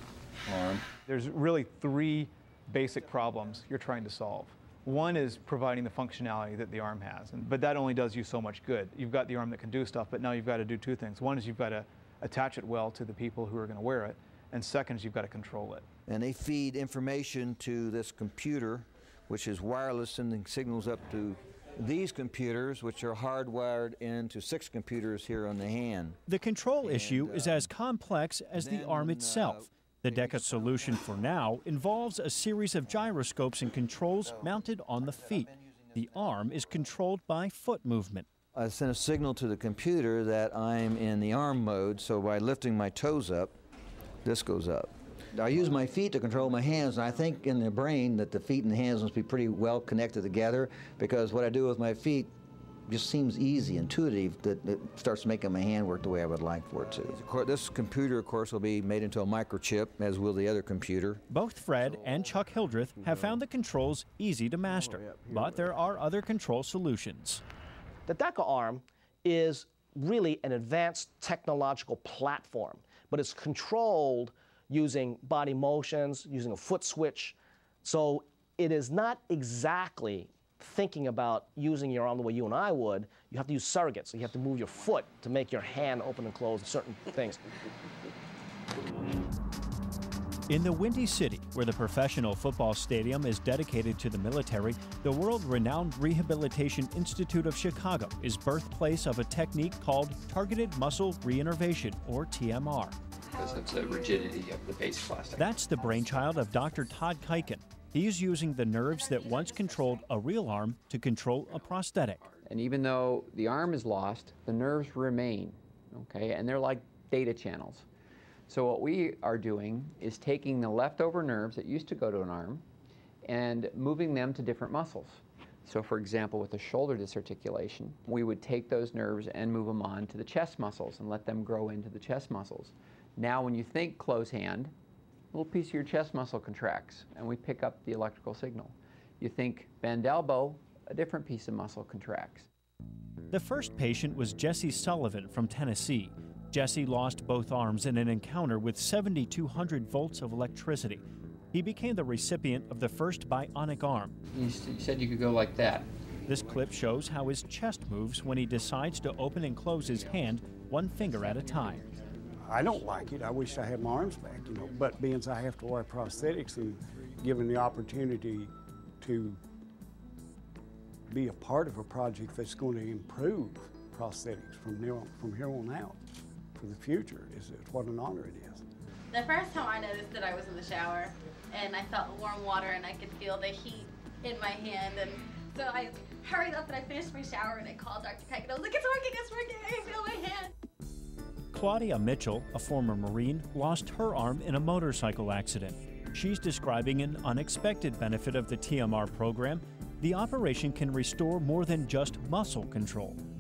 arm. There's really three basic problems you're trying to solve. One is providing the functionality that the arm has, and, but that only does you so much good. You've got the arm that can do stuff, but now you've got to do two things. One is you've got to attach it well to the people who are going to wear it, and second is you've got to control it. And they feed information to this computer, which is wireless, sending signals up to these computers, which are hardwired into six computers here on the hand. The control and, issue uh, is as complex as the arm itself. Uh, the DEKA solution for now involves a series of gyroscopes and controls mounted on the feet. The arm is controlled by foot movement. I send a signal to the computer that I'm in the arm mode, so by lifting my toes up, this goes up. I use my feet to control my hands, and I think in the brain that the feet and the hands must be pretty well connected together because what I do with my feet just seems easy, intuitive, that it starts making my hand work the way I would like for it to. This computer, of course, will be made into a microchip, as will the other computer. Both Fred and Chuck Hildreth have mm-hmm. found the controls easy to master, oh, but there are other control solutions. The DEKA arm is really an advanced technological platform, but it's controlled using body motions, using a foot switch. So it is not exactly thinking about using your arm the way you and I would. You have to use surrogates. So you have to move your foot to make your hand open and close certain things. In the Windy City, where the professional football stadium is dedicated to the military, the world renowned Rehabilitation Institute of Chicago is birthplace of a technique called targeted muscle reinnervation, or TMR. Because of the rigidity of the base plastic. That's the brainchild of Dr. Todd Kuiken. He's using the nerves that once controlled a real arm to control a prosthetic. And even though the arm is lost, the nerves remain, okay? And they're like data channels. So what we are doing is taking the leftover nerves that used to go to an arm and moving them to different muscles. So for example, with the shoulder disarticulation, we would take those nerves and move them on to the chest muscles and let them grow into the chest muscles. Now when you think close hand, a little piece of your chest muscle contracts and we pick up the electrical signal. You think bend elbow, a different piece of muscle contracts. The first patient was Jesse Sullivan from Tennessee. Jesse lost both arms in an encounter with 7,200 volts of electricity. He became the recipient of the first bionic arm. You said you could go like that. This clip shows how his chest moves when he decides to open and close his hand one finger at a time. I don't like it. I wish I had my arms back, you know. But being as I have to wear prosthetics and given the opportunity to be a part of a project that's going to improve prosthetics from, now, from here on out, for the future is what an honor it is. The first time I noticed that I was in the shower and I felt warm water and I could feel the heat in my hand. And so I hurried up and I finished my shower and I called Dr. Peck and I was like, it's working, it's working, I feel my hand. Claudia Mitchell, a former Marine, lost her arm in a motorcycle accident. She's describing an unexpected benefit of the TMR program. The operation can restore more than just muscle control.